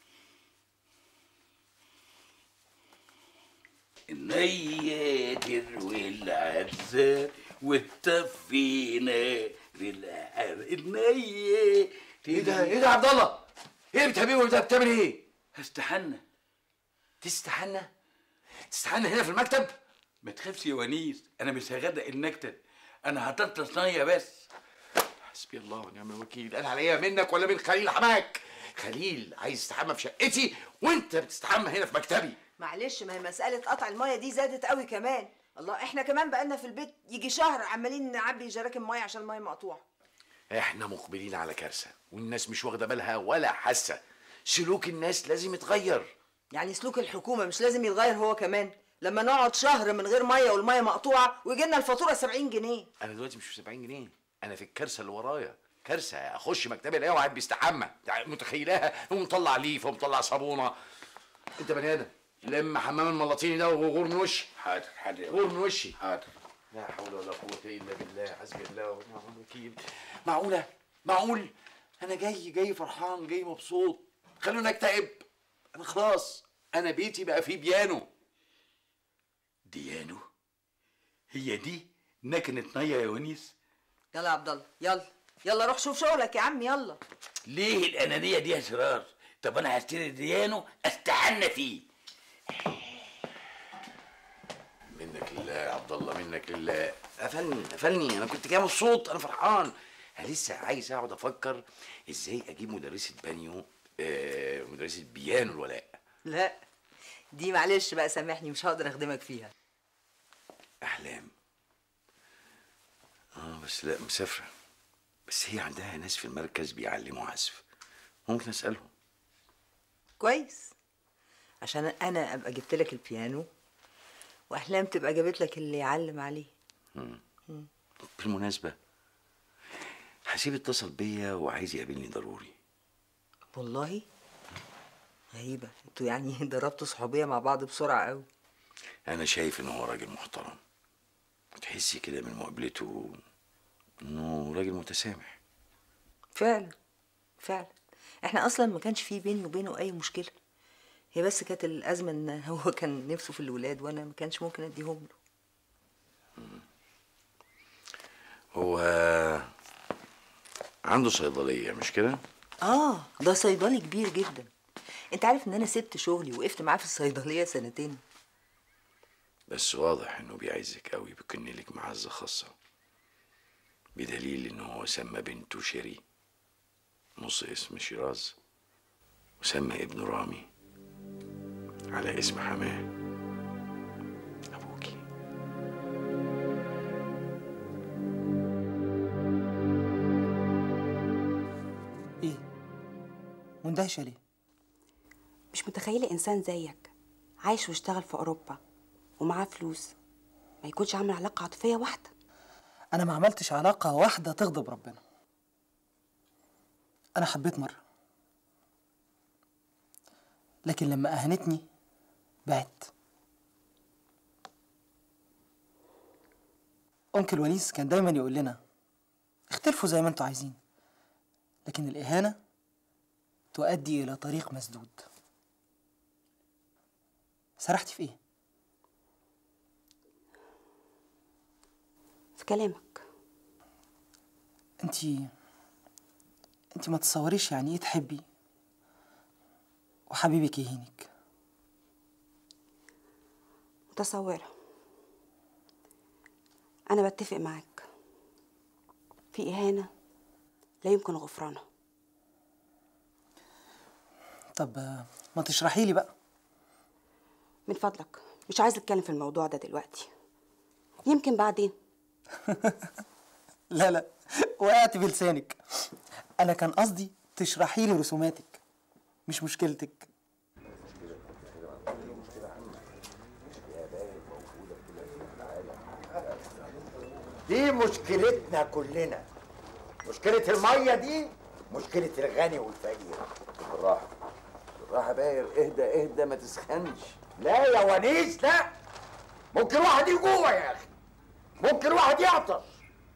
النية تروي العزة والتفي نار الحر النية إيه ده؟ إيه ده يا عبد الله؟ إيه بتحبيه ده بتعمل إيه؟ هستحنى تستحنى؟ تستحنى هنا في المكتب؟ ما تخافش يا ونيس أنا مش هغرق المكتب. أنا هطنطس نية بس. حسبي الله ونعم الوكيل. أنا عليا منك ولا من خليل حماك. خليل عايز يستحمى في شقتي وأنت بتستحمى هنا في مكتبي. معلش ما هي مسألة قطع المية دي زادت قوي كمان. الله إحنا كمان بقالنا في البيت يجي شهر عمالين نعبي جراكن مية عشان المية مقطوعة. إحنا مقبلين على كارثة والناس مش واخدة بالها ولا حاسة. سلوك الناس لازم يتغير. يعني سلوك الحكومة مش لازم يتغير هو كمان. لما نقعد شهر من غير مية والمية مقطوعة ويجي لنا الفاتورة 70 جنيه. أنا دلوقتي مش في 70 جنيه أنا في الكارثة اللي ورايا. كارثة أخش مكتبي ألاقي واحد بيستحمى. يعني متخيلاها؟ ومطلع ليف ومطلع صابونة. أنت بني آدم. لم حمام الملاطيني ده وغور من وشي. حاضر حاضر غور من وشي. حاضر. لا حول ولا قوة إلا بالله حسبي الله ونعم الوكيل. معقولة؟ معقول؟ أنا جاي جاي فرحان جاي مبسوط. خلوني أكتئب أنا خلاص. أنا بيتي بقى فيه بيانو. ديانو؟ هي دي نكنة نية يا ونيس؟ يلا يا عبد الله يلا. يلا روح شوف شغلك يا عم يلا. ليه الأنانية دي يا شرار؟ طب أنا هشتري ديانو أستحنى فيه. منك لله يا عبد الله منك لله. قفلني قفلني. أنا كنت جاي مبسوط أنا فرحان. أنا لسه عايز أقعد أفكر إزاي أجيب مدرسة بانيو آه مدرسة بيانو الولاء. لا دي معلش بقى سامحني مش هقدر أخدمك فيها. أحلام. آه بس لا مسافرة. بس هي عندها ناس في المركز بيعلموا عزف. ممكن أسألهم؟ كويس. عشان أنا أبقى جبت لك البيانو وأحلام تبقى جابت لك اللي يعلم عليه. بالمناسبة حسيب اتصل بيا وعايز يقابلني ضروري. والله؟ غريبة. أنتوا يعني ضربتوا صحوبية مع بعض بسرعة قوي أنا شايف إن هو راجل محترم. وتحسي كده من مقابلته إنه راجل متسامح. فعلا. فعلا. إحنا أصلا ما كانش في بيني وبينه أي مشكلة. هي بس كانت الأزمة إن هو كان نفسه في الولاد وأنا ما كانش ممكن أديهم له. هو عنده صيدلية مش كده؟ آه ده صيدلي كبير جدا. أنت عارف إن أنا سبت شغلي وقفت معاه في الصيدلية سنتين. بس واضح إنه بيعزك قوي بيكن لك معزة خاصة. بدليل ان هو سمى بنته شيري نص اسم شيراز وسمى ابنه رامي. على اسم حماة. أبوكي. إيه؟ مندهشة ليه؟ مش متخيلة إنسان زيك عايش واشتغل في أوروبا ومعاه فلوس ما يكونش عامل علاقة عاطفية واحدة. أنا ما عملتش علاقة واحدة تغضب ربنا. أنا حبيت مرة. لكن لما أهانتني بعت أنكل ونيس كان دايما يقول لنا اختلفوا زي ما أنتوا عايزين لكن الإهانة تؤدي إلى طريق مسدود. سرحتي في إيه؟ في كلامك. أنتي أنتي ما تصوريش يعني إيه تحبي وحبيبك يهينك. متصورة. أنا بتفق معاك في إهانة لا يمكن غفرانها. طب ما تشرحي لي بقى. من فضلك. مش عايز أتكلم في الموضوع ده دلوقتي. يمكن بعدين. لا لا. وقعت بلسانك. أنا كان قصدي تشرحي لي رسوماتك مش مشكلتك. دي مشكلتنا كلنا. مشكلة المية دي مشكلة الغني والفقير. بالراحة. بالراحة باير. اهدى اهدى ما تسخنش. لا يا ونيس لا. ممكن واحد يجوع يا أخي. ممكن واحد يعطش.